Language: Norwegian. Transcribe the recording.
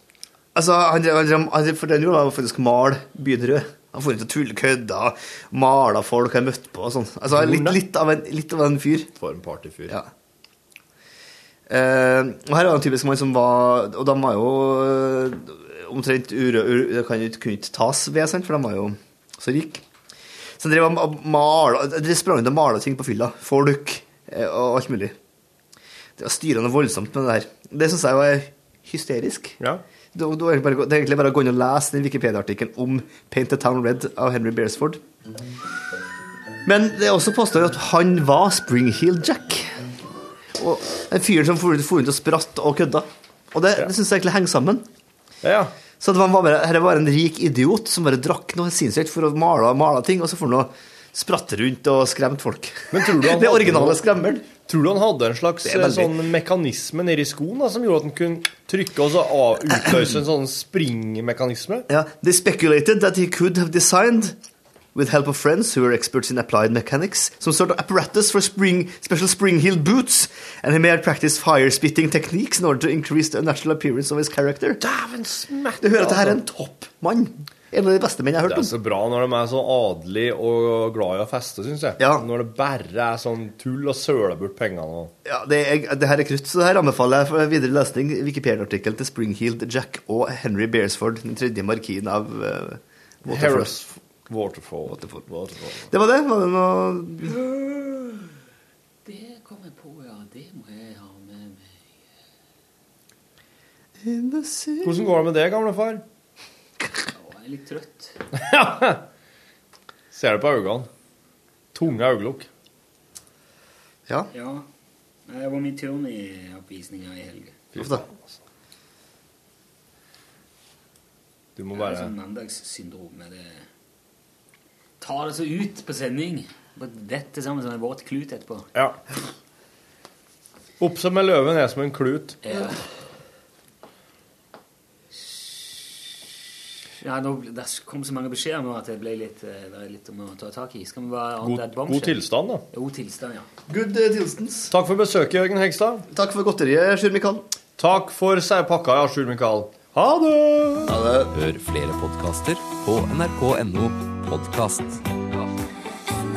Altså, han, drev- han, drev- han, drev- for den gjorde han faktisk mal byen rød. Han for ut og tulle kødda, mala folk han møtte på og sånn. Altså, litt, litt, av en, litt av en fyr. For en partyfyr. Ja. Eh, og her er en typisk mann som var Og de var jo eh, omtrent urø... Ur, det kan jo ikke- kunne ikke tas ved, sant, for de var jo så rike. Så han drev og ma- mala De sprang rundt og mala ting på fylla. Folk eh, og alt mulig. Det var styrende voldsomt med det her. Det syns jeg jo er hysterisk. Det, det er egentlig bare, å gå- det er egentlig bare å gå inn og lese den Wikipedia-artikkelen om Paint the Town Red av Henry Beresford. Men det er også påstått at han var Springheel Jack. Og den fyren som for for rundt og spratt og kødda. Og det, det syns jeg egentlig henger sammen. Så det var bare, her var en rik idiot som bare drakk noe sinnssykt for å male, male ting, og så får han å spratte rundt og skremte folk. Men tror du han det hadde originale noe- skremmeren. Tror du han hadde en slags Det er veldig- eh, sånn mekanisme nedi skoen da, som gjorde at han kunne trykke og så av- utløse en sånn springmekanisme? Ja, they speculated that he could have designed, with help of friends who were experts in applied mechanics, some sort of apparatus for spring, special spring heel boots, and he may have practiced fire-spitting techniques in order to increase the natural appearance of his character. Du hører at dette er en toppmann. En av de beste menn jeg har hørt Altså, Det er så om. bra når de er så adelige og glad i å feste, syns jeg. Når det bare er sånn tull og søler bort pengene. og- Ja, det, er, det her er krutt, så det her anbefaler jeg for videre lesning. Wikipedia-artikkel til Springheeled Jack og Henry Beresford, den tredje markien av eh, Waterford. Harris Waterfall. Waterfall. Det var det. Var det noe Det kom jeg på, ja. Det må jeg ha med meg. Hvordan går det med deg, gamle far? Jeg er litt trøtt. Ser det på øynene. Tunge øyelokk. Ja. Ja. Nei, Det var min turn i oppvisninga i helga. Fy faen, altså. Du må Det er bare sånn mandagssyndrom. Det tar det så ut på sending. Bare Dette sammen som en våt klut etterpå. Ja. Opp som en løve, ned som en klut. Ja. Ja, nå, ble- det kom så mange beskjeder nå at det ble litt, eh, det er litt om å ta tak i. Skal vi bare God- god tilstand, da. God tilstand, ja. Good eh, tilstans. Takk for besøket, Jørgen Hegstad. Takk for godteriet, Sjur Mikael. Takk for pakka, ja, Sjur Mikael. Ha det! Hør flere podkaster på nrk.no podkast.